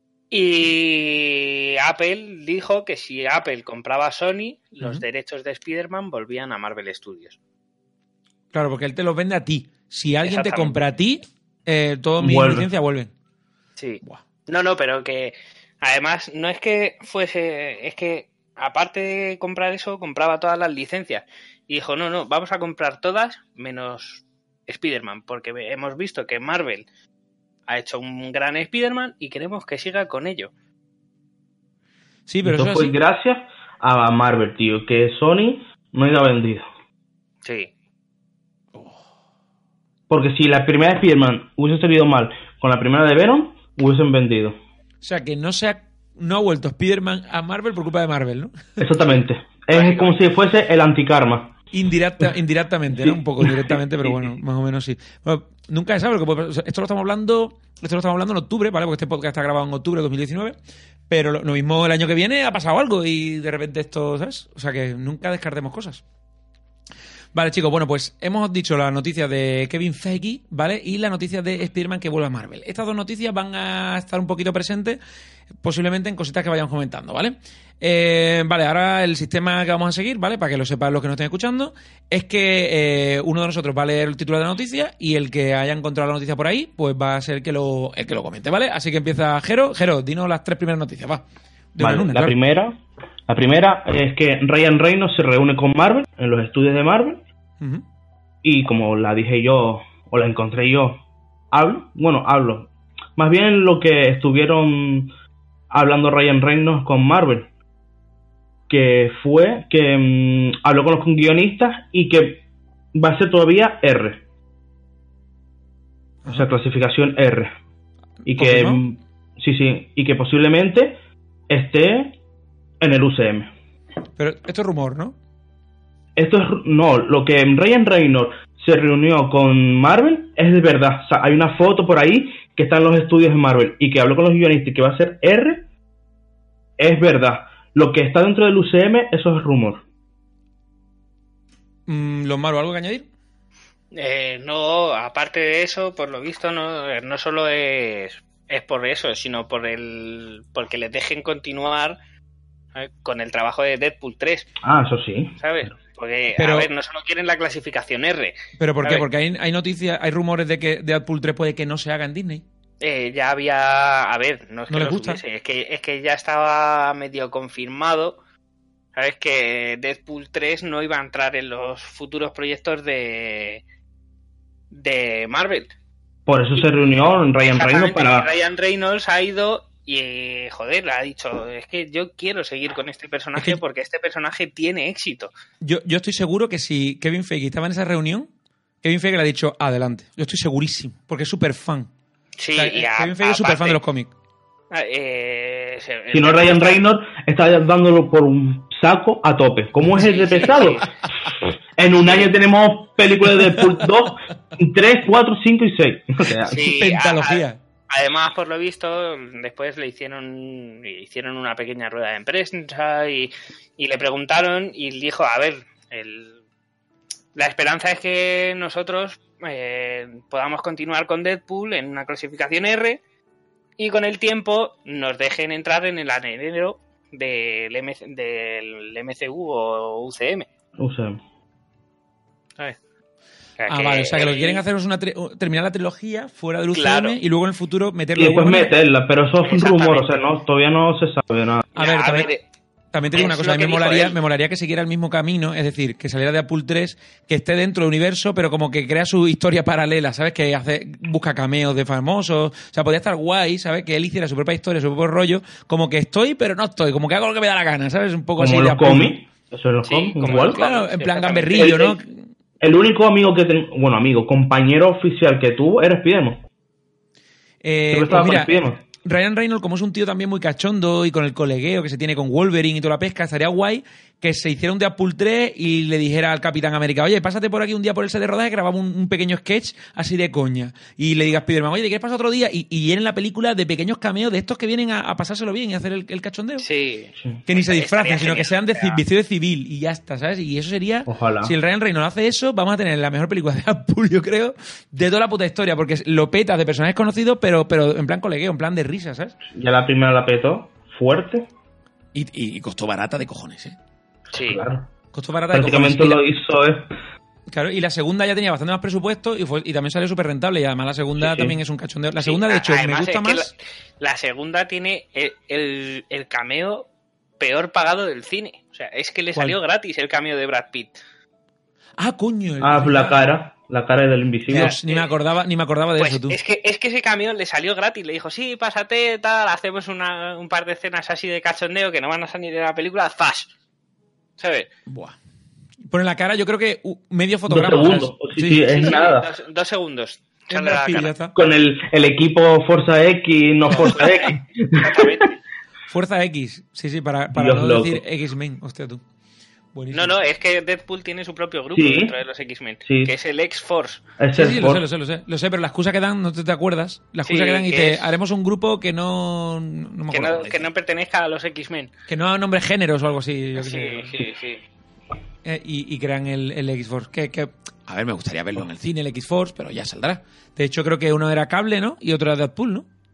Y Apple dijo que si Apple compraba a Sony, los Ujú. derechos de Spider-Man volvían a Marvel Studios. Claro, porque él te los vende a ti. Si alguien te Exactamente. compra a ti, eh, todas mis Vuelve. licencias vuelven. Sí. Buah. No, no, pero que además no es que fuese, es que aparte de comprar eso, compraba todas las licencias. Y dijo, no, no, vamos a comprar todas menos Spider-Man, porque hemos visto que Marvel ha hecho un gran Spider-Man y queremos que siga con ello. Sí, pero Entonces pues, eso fue es así. gracias a Marvel, tío, que Sony no iba vendido. Sí. Porque si la primera de Spider-Man hubiese salido mal con la primera de Venom, hubiesen vendido. O sea, que no se ha, no ha vuelto Spider-Man a Marvel por culpa de Marvel, ¿no? Exactamente. Es como si fuese el antikarma. Indirecta, indirectamente, ¿no? Un poco directamente, pero bueno, más o menos sí. Bueno, nunca se sabe lo que puede pasar. O sea, Esto lo estamos hablando, esto lo estamos hablando en octubre, ¿vale? Porque este podcast está grabado en octubre de 2019. Pero lo, lo mismo el año que viene ha pasado algo y de repente esto, ¿sabes? O sea que nunca descartemos cosas. Vale, chicos, bueno, pues hemos dicho la noticia de Kevin Feige, ¿vale? Y la noticia de Spider-Man que vuelve a Marvel. Estas dos noticias van a estar un poquito presentes, posiblemente en cositas que vayamos comentando, ¿vale? Eh, vale, ahora el sistema que vamos a seguir, ¿vale? Para que lo sepan los que nos estén escuchando, es que eh, uno de nosotros va a leer el título de la noticia y el que haya encontrado la noticia por ahí, pues va a ser el que lo, el que lo comente, ¿vale? Así que empieza Jero. Jero, dinos las tres primeras noticias, va. De Vale, una en una, la claro. primera, la primera es que Ryan Reynolds se reúne con Marvel en los estudios de Marvel Ujú. y como la dije yo o la encontré yo, hablo, bueno, hablo. Más bien lo que estuvieron hablando Ryan Reynolds con Marvel, que fue que mm, habló con los guionistas y que va a ser todavía R. O sea, clasificación R. Y que ¿Confirmado? mm, sí, sí, y que posiblemente esté en el UCM. Pero esto es rumor, ¿no? Esto es. No, lo que Ryan Reynolds se reunió con Marvel es de verdad. O sea, hay una foto por ahí que está en los estudios de Marvel y que habló con los guionistas y que va a ser R. Es verdad. Lo que está dentro del UCM, eso es rumor. Mm, ¿Los Maru, algo que añadir? Eh, no, aparte de eso, por lo visto, no, no solo es, es por eso, sino por el porque les dejen continuar eh, con el trabajo de Deadpool 3, Ah, eso sí. ¿sabes? Porque, Pero- a ver, no solo quieren la clasificación R, ¿Pero por A qué? ver. Porque hay, hay noticias, hay rumores de que Deadpool 3 puede que no se haga en Disney. Eh, ya había. A ver, no es ¿No que les lo gusta? supiese, es que, es que ya estaba medio confirmado. ¿Sabes? Que Deadpool 3 no iba a entrar en los futuros proyectos de. de Marvel. Por eso se reunió Ryan Reynolds Exactamente, para. que Ryan Reynolds ha ido y, eh, joder, ha dicho: es que yo quiero seguir con este personaje Es que- porque este personaje tiene éxito. Yo, yo estoy seguro que si Kevin Feige estaba en esa reunión, Kevin Feige le ha dicho adelante. Yo estoy segurísimo, porque es súper fan. Sí, O sea, y eh, a- Kevin Feige es súper fan aparte, de los cómics. eh, se- Si no, Ryan Reynolds está dándolo por un saco a tope. ¿Cómo es el de Sí, sí, pesado? En un año tenemos películas de Deadpool 2, 3, 4, 5 y 6. O sea, Sí, a- Pentalogía. Además, por lo visto, después le hicieron, hicieron una pequeña rueda de prensa y, y le preguntaron y dijo, a ver, el- la esperanza es que nosotros eh, podamos continuar con Deadpool en una clasificación R y con el tiempo nos dejen entrar en el anhelo del, MC del MCU o UCM. o sea, ¿sabes? O sea, Ah, vale, o sea que lo que él- quieren hacer es una tri- terminar la trilogía fuera del UCM Claro. y luego en el futuro meterlo Y después meterla, pero eso es un Exactamente. rumor, o sea, no, todavía no se sabe nada. A ver, Ya, también, también te digo es una cosa, lo a mí me que dijo molaría, él. me molaría que siguiera el mismo camino, es decir, que saliera de Apple 3, que esté dentro del universo, pero como que crea su historia paralela, ¿sabes? Que hace, busca cameos de famosos, o sea, podría estar guay, ¿sabes? Que él hiciera su propia historia, su propio rollo, como que estoy, pero no estoy, como que hago lo que me da la gana, ¿sabes? Un poco Como así. de los Apple. cómics, eso es los Sí, cómics, como igual. los Claro, en Exactamente. Eh, plan gamberrillo, ¿no? El único amigo que ten... bueno, amigo, compañero oficial que tuvo era Spiderman. Eh, Siempre pues estaba con mira, Spiderman. Ryan Reynolds, como es un tío también muy cachondo y con el colegueo que se tiene con Wolverine y toda la pesca, estaría guay que se hiciera un Deadpool 3 y le dijera al Capitán América, oye, pásate por aquí un día por el set de rodaje, grabamos un, un pequeño sketch así de coña. Y le diga a Spiderman, oye, ¿te quieres pasar otro día? Y, y en la película de pequeños cameos de estos que vienen a, a pasárselo bien y hacer el, el cachondeo. Sí, Que ni se Estaría disfracen, sino que genial, sean de o sea. ci- vestido de civil y ya está, ¿sabes? Y eso sería. Ojalá. Si el Ryan Reynolds hace eso, vamos a tener la mejor película de Apple, yo creo, de toda la puta historia, porque lo petas de personajes conocidos, pero, pero en plan colegueo, en plan de risa, ¿sabes? Ya la primera la petó, fuerte, Y, y- y costó barata de cojones, ¿eh? sí. claro. Costó barata de cojones. Prácticamente Y la- lo hizo, eh. Claro, y la segunda ya tenía bastante más presupuesto y, fue, y también salió súper rentable. Y además la segunda Sí, sí. también es un cachondeo. La Sí, segunda, de a- hecho, me además gusta es que más. La, la segunda tiene el, el- el cameo peor pagado del cine. O sea, es que le ¿Cuál? salió gratis el cameo de Brad Pitt. Ah, coño. el- Ah, la cara. La cara del invisible. Dios, ni me acordaba, ni me acordaba de Pues eso, tú. es que, es que ese camión le salió gratis, le dijo, sí, pásate, tal, hacemos una- un par de escenas así de cachondeo que no van a salir de la película, ¡zas! ¿Sabes? Buah. Pone la cara, yo creo que uh, medio Dos fotograma. segundos. pues ¿sabes? Sí, eh. sí, es Sí, nada. Dos, dos segundos. Es Sale la Brad Pitt, ya cara. está. Con el, el equipo Forza X, no Forza X. Exactamente. Fuerza X. Sí, sí, para, para Dios no loco. decir X-Men. Hostia, tú. Buenísimo. No, no, es que Deadpool tiene su propio grupo Sí. dentro de los X-Men, Sí. que es el X-Force. Es Sí, el sí, lo sé, Forza. lo sé, lo sé. Lo sé, pero la excusa que dan, no te, te acuerdas. La excusa Sí, que dan y que te es- haremos un grupo que no. No me Que acuerdo. no, que no pertenezca a los X-Men. Que no nombre géneros o algo así. yo qué Sí, sé. sí, sí. Eh, y, y crean el, el X-Force. Que, que, a ver, me gustaría verlo en el cine, el X-Force, pero ya saldrá. De hecho, creo que uno era cable, ¿no? Y otro era Deadpool, ¿no?